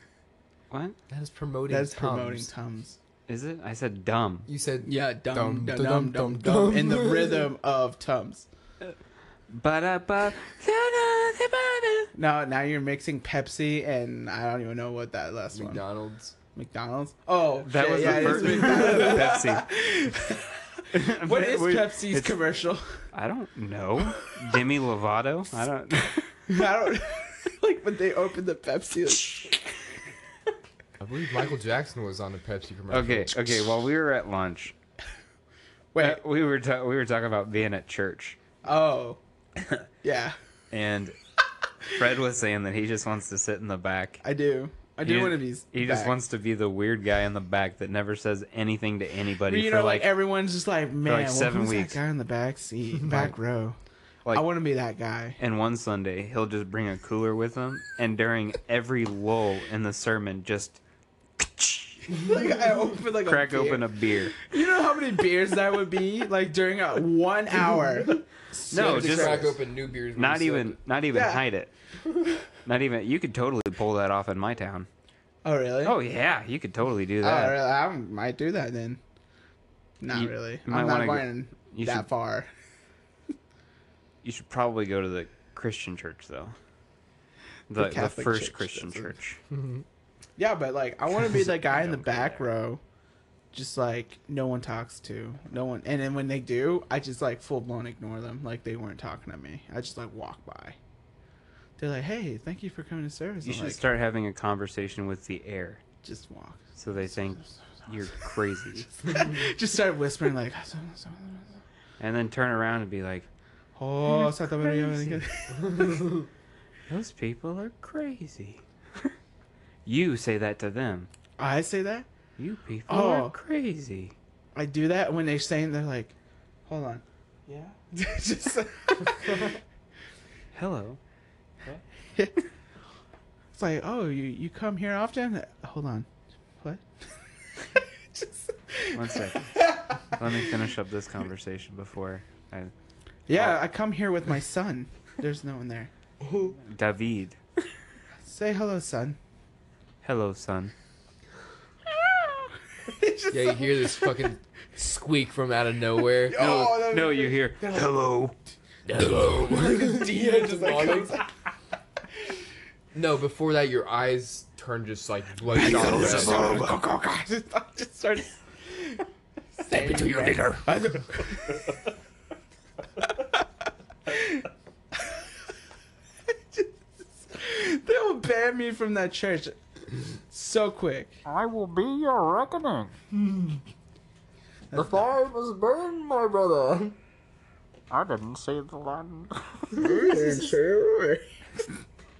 What That is promoting. that's Tums. promoting tums. is it? I said dumb. You said Yeah, dumb, Dum, dumb, dum, dumb, dum, dumb, dumb, dum. in the rhythm of tums. Ba ba. Now, now you're mixing Pepsi and I don't even know what that last one. McDonald's. McDonald's. Oh, That shit, was the yeah, it is first McDonald's. Pepsi. what is We- Pepsi's it's- commercial? I don't know. Demi Lovato. I don't. I don't like when they open the Pepsi. I believe Michael Jackson was on a Pepsi commercial. Okay. Okay. While we were at lunch, Wait. uh, we were ta- we were talking about being at church, Oh, yeah, and Fred was saying that he just wants to sit in the back. I do. I do He- want to be. He just back. wants to be the weird guy in the back that never says anything to anybody But you for know, like, like, everyone's just like, man, well, seven who's weeks." that guy in the back seat, back row? like I want to be that guy. and one Sunday he'll just bring a cooler with him, and during every lull in the sermon, just like I opened like Crack a beer. open a beer. You know how many beers that would be like during a one hour. No, to just- crack open new beers. when Not you even, sip not even Yeah. hide it. Not even. You could totally pull that off in my town. Oh really? Oh yeah, you could totally do Oh, that. really? I might do that then. Not You- really. you I'm might wanna not go- going you that should- far. You should probably go to the Christian church though. The, the, Catholic first church Christian doesn't- church. Yeah, but like I want to be the guy in the Don't go back there. row, just like no one talks to, no one. And then when they do, I just like full blown ignore them, like they weren't talking to me. I just like walk by. They're like, "Hey, thank you for coming to service." You I'm should like, start having a conversation with the air, just walk. so they think you're crazy, just start whispering like, and then turn around and be like, "Oh, Santa Maria." "Those people are crazy." you say that to them. I say that. You people are Oh. crazy. I do that when they're saying they're like, "Hold on." Yeah. just Hello. it's like, oh, you you come here often? Hold on, what? Just- One second. Let me finish up this conversation before I, Yeah, I come here with my son. There's no one there. David. Say hello, son. Hello, son. It's just it. Yeah, you hear this fucking squeak from out of nowhere. Oh, that- No, you hear hello. Dia just like comes- No, before that, your eyes turn just like bloodshot red. Just- I just started. Step into your dinner. They will ban me from that church so quick. I will be your reckoning. The fire must burn, my brother. I didn't say the Latin.